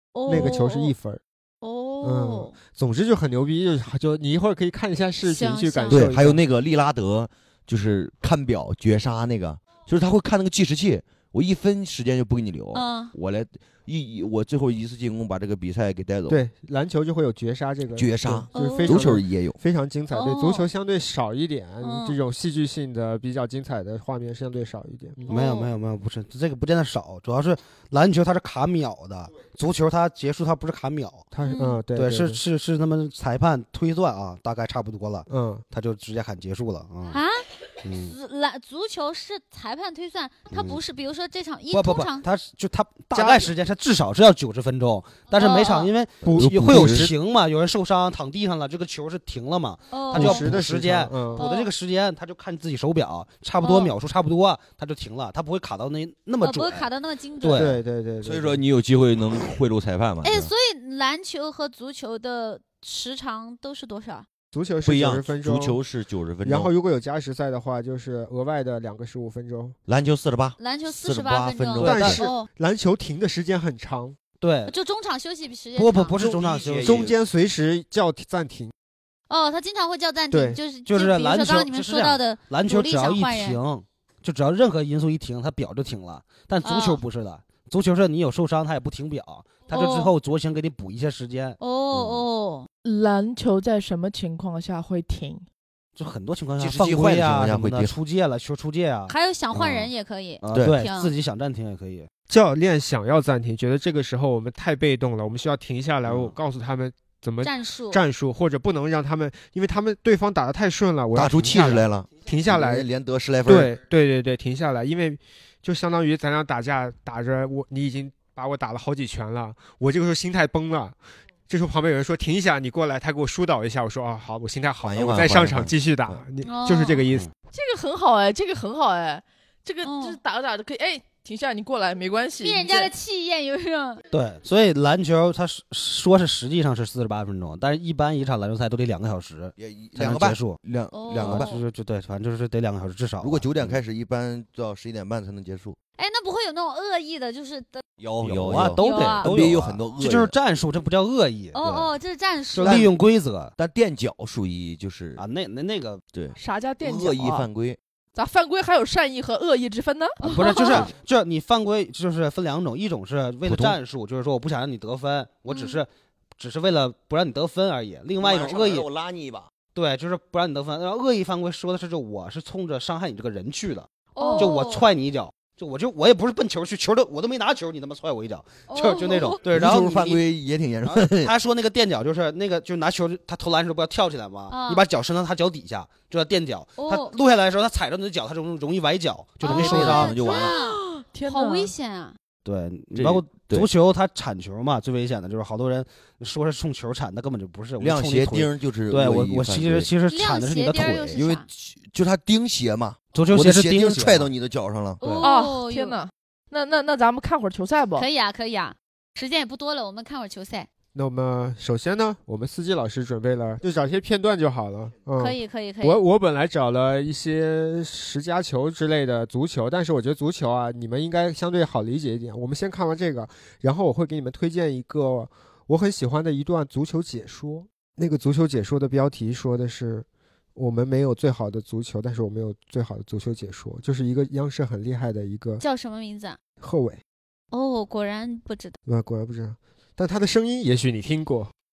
哦那个球是一分儿。哦，总之就很牛逼，就就你一会儿可以看一下视频行去感行嗯受一下。对，还有那个利拉德，就是看表绝杀那个，就是他会看那个计时器，我一分时间就不给你留，嗯，我来一一我最后一次进攻把这个比赛给带走。，对篮球就会有绝杀这个绝杀对就是哦非常足球也有，非常精彩。对哦足球相对少一点嗯，这种戏剧性的比较精彩的画面相对少一点。嗯没有没有没有，不是这个不见得少，主要是篮球它是卡秒的，足球它结束它不是卡秒，他是嗯嗯对对，是是是他们裁判推断啊，大概差不多了，嗯他就直接喊结束了啊。啊，嗯，足篮足球是裁判推算，它嗯不是，比如说这场一不不通不，常他是就他大概时间他至少是要九十分钟，但是每哦哦场因为补有也补会有时停嘛，有人受伤躺地上了，这个球是停了嘛，哦他就要时的补时间长嗯补的这个时间，他就看自己手表，差不多哦秒数差不多，啊他就停了，他不会卡到那那么呃不准会。卡的那么精准。对对对对，对所以说你有机会能贿赂裁判嘛？哎，对吧所以篮球和足球的时长都是多少？足球是不一90样，分钟，足球是九十分钟，然后如果有加时赛的话，就是额外的两个十五分钟。篮球四十八，篮球48十八分钟，钟但但是哦，篮球停的时间很长，对，就中场休息时间不不长不是中场休也息，中间随时叫暂停。哦，他经常会叫暂对停，就是就就是比如说篮刚球刚你们就是说这样嗯到的篮主球力只要想一换人停，就只要任何因素一停，他表就停了。但足球哦不是的，足球是你有受伤，他也不停表，他就之哦后酌情给你补一些时间。哦哦，篮球在什么情况下会停？就很多情况下即时犯机会规的情啊况下什么会的，停出界了，球出界啊，还有想换人嗯也可以，啊对对停自己想暂停也可以。教练想要暂停，觉得这个时候我们太被动了，我们需要停下来，嗯我告诉他们怎么战术战术，或者不能让他们，因为他们对方打得太顺了，我要打出停气下势来了，停下来，连得十来分。，对对对对，停下来，因为就相当于咱俩打架打着我，你已经把我打了好几拳了，我这个时候心态崩了。这时候旁边有人说停一下，你过来，他给我疏导一下。我说啊好，我心态好缓了，一我缓再缓上一场缓嗯哦继续打。你就是这个嗯意思。这个很好哎，这个很好哎，这个嗯就是打着打着可以哎，停下，你过来没关系。逼人你家再的气焰，有一种对，所以篮球它是说是实际上是四十八分钟，但是一般一场篮球赛都得两个小时也才两能个结半，束。两哦两个啊半。就就就对，反正就是得两个小时至少啊。如果九点嗯开始，一般到十一点半才能结束。哎，那不会有那种恶意的，就是的哦有有啊，有都有啊得都 NBA 有啊很多恶意这就是的战术，这不叫恶意，哦哦，这是战术就，利用规则但垫脚属于就是啊。那那 那个对啥叫垫脚、啊？恶意犯规，咋犯规还有善意和恶意之分呢？啊不是，就是就是你犯规，就是分两种，一种是为普了通战术，就是说我不想让你得分，我只嗯是只是为了不让你得分而已。另外一种恶意，拉你一把。对，就是不让你得分。然后恶意犯规说的是，就我是冲着伤害你这个人去的， 哦就我踹你一脚，就我就我也不是奔球去，球都我都没拿球，你他妈踹我一脚，哦就就 那种。对，然后足球你犯你规也挺严重然。后他说那个垫脚就是那个，就拿球，他投篮的时候不要跳起来吗？啊你把脚伸到他脚底下，就叫垫脚。他哦落下来的时候，他踩着你的脚，他容容易崴脚，就容易哦受伤。就完了了，天哪，好危！险啊！对，你这包括对足球，它铲球嘛，最危险的就是好多人说是冲球铲，那根本就不是，我亮冲你鞋腿钉。儿就是对恶我，意我犯其规实其实亮铲的是你鞋的钉儿又腿，是因为啥就是他钉鞋嘛，足球我的是鞋钉钉儿踹到你。你的脚上了。对哦哦，哟天哪！那那那咱们看会儿球赛不？可以啊，可以啊，时间也不多了，我们看会儿球赛，那么首先呢，我们司机老师准备了，就找些片段就好了。嗯，可。以，可以，可以。我我本来找了一些十佳球之类的足球，但是我觉得足球啊，你们应该相对好理解一点。我们先看完这个，然后我会给你们推荐一个我很喜欢的一段足球解说。那个足球解说的标题说的是：“我们没有最好的足球，但是我们有最好的足球解说。”就是一个央视很厉害的一个叫什么名字啊？后卫，哦，果然不知道。对吧？果然不知道，但他的声音也许你听过。